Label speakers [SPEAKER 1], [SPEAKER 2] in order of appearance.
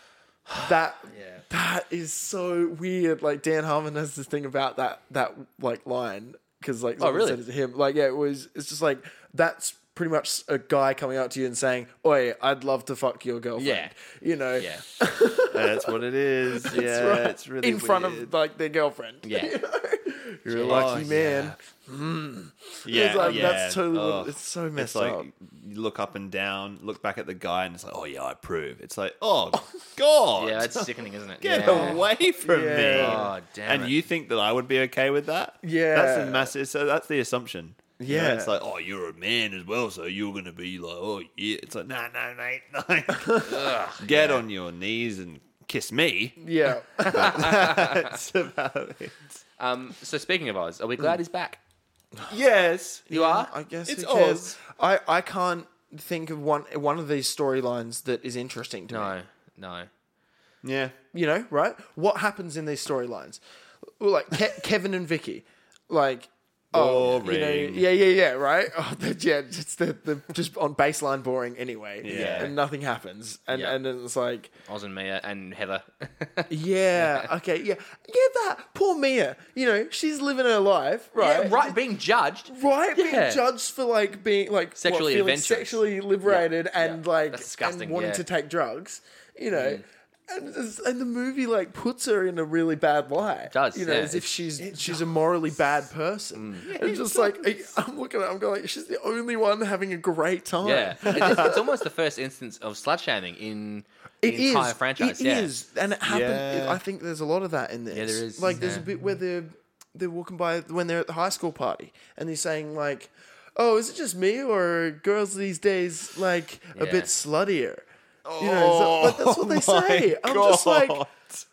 [SPEAKER 1] that
[SPEAKER 2] Yeah.
[SPEAKER 1] that is so weird like Dan Harmon has this thing about that that like line because like someone
[SPEAKER 2] really?
[SPEAKER 1] said it to him like yeah it was it's just like that's pretty much a guy coming up to you and saying oi I'd love to fuck your girlfriend
[SPEAKER 2] Yeah.
[SPEAKER 1] you know
[SPEAKER 2] Yeah,
[SPEAKER 3] That's what it is. Yeah,
[SPEAKER 1] It's right
[SPEAKER 3] it's really
[SPEAKER 1] in front
[SPEAKER 3] weird.
[SPEAKER 1] of like their girlfriend
[SPEAKER 2] yeah.
[SPEAKER 1] you're a
[SPEAKER 2] Jeez.
[SPEAKER 1] lucky
[SPEAKER 3] Oh, yeah.
[SPEAKER 1] man
[SPEAKER 3] yeah,
[SPEAKER 1] it's like,
[SPEAKER 3] yeah.
[SPEAKER 1] that's totally what-
[SPEAKER 3] Ugh.
[SPEAKER 1] it's so
[SPEAKER 3] It's
[SPEAKER 1] messed
[SPEAKER 3] like
[SPEAKER 1] up.
[SPEAKER 3] you look up and down, look back at the guy, and it's like, oh yeah, I approve. It's like, oh god,
[SPEAKER 2] Yeah, it's sickening, isn't it?
[SPEAKER 3] get
[SPEAKER 2] yeah.
[SPEAKER 3] away from me.
[SPEAKER 1] Yeah.
[SPEAKER 2] Oh, damn
[SPEAKER 3] and
[SPEAKER 2] it.
[SPEAKER 3] you think that I would be okay with that?
[SPEAKER 1] Yeah.
[SPEAKER 3] that's the massive. So that's the assumption. You know,
[SPEAKER 1] Yeah.
[SPEAKER 3] it's like, oh, you're a man as well, so you're gonna be like, oh yeah. It's like, no, no, mate, no. get on your knees and kiss me.
[SPEAKER 1] Yeah.
[SPEAKER 3] That's about it.
[SPEAKER 2] Um, so speaking of Oz, are we glad he's back?
[SPEAKER 3] Yes.
[SPEAKER 2] You are.
[SPEAKER 1] I guess
[SPEAKER 3] It's
[SPEAKER 1] who cares?
[SPEAKER 3] Oz.
[SPEAKER 1] I, I can't think of one one of these storylines that is interesting to me.
[SPEAKER 2] No, no.
[SPEAKER 3] Yeah.
[SPEAKER 1] you know, right? What happens in these storylines? Well, like Ke- Kevin and Vicky, like. Oh, you know,
[SPEAKER 3] Boring.
[SPEAKER 1] yeah, yeah, yeah, right. Oh, they're, yeah, just the, the just on baseline boring anyway.
[SPEAKER 3] Yeah.
[SPEAKER 1] and nothing happens, and
[SPEAKER 2] Yeah.
[SPEAKER 1] and then it's like,
[SPEAKER 2] Oz and Mia and Heather.
[SPEAKER 1] yeah, okay, yeah, yeah. That poor Mia, you know, she's living her life, right?
[SPEAKER 2] Yeah, right, being judged.
[SPEAKER 1] right
[SPEAKER 2] Yeah.
[SPEAKER 1] being judged for like being like what,
[SPEAKER 2] Sexually
[SPEAKER 1] feeling
[SPEAKER 2] adventurous.
[SPEAKER 1] sexually liberated and like
[SPEAKER 2] That's disgusting,
[SPEAKER 1] and wanting
[SPEAKER 2] yeah. Mm.
[SPEAKER 1] to take drugs you know and, it's- and the movie like puts her in a really bad light
[SPEAKER 2] does,
[SPEAKER 1] you know
[SPEAKER 2] yeah. Mm.
[SPEAKER 1] as if she's she's a morally bad person and just like I- i'm looking at it, i'm going like, she's the only one having a great time
[SPEAKER 2] Yeah, it's, it's almost the first instance of slut shaming in
[SPEAKER 1] It
[SPEAKER 2] the
[SPEAKER 1] is.
[SPEAKER 2] entire franchise.
[SPEAKER 1] It
[SPEAKER 2] yeah.
[SPEAKER 1] is. and it happened. it-
[SPEAKER 3] Yeah.
[SPEAKER 1] I think there's a lot of that in this.
[SPEAKER 2] Yeah, there is,
[SPEAKER 1] Like, there's a
[SPEAKER 2] yeah.
[SPEAKER 1] bit where they're they're walking by when they're at the high school party, and they're saying like, "Oh, is it just me or are girls these days like a
[SPEAKER 2] Yeah.
[SPEAKER 1] bit sluttier?" You know,
[SPEAKER 3] Oh
[SPEAKER 1] so- like, that's what they say. I'm just like,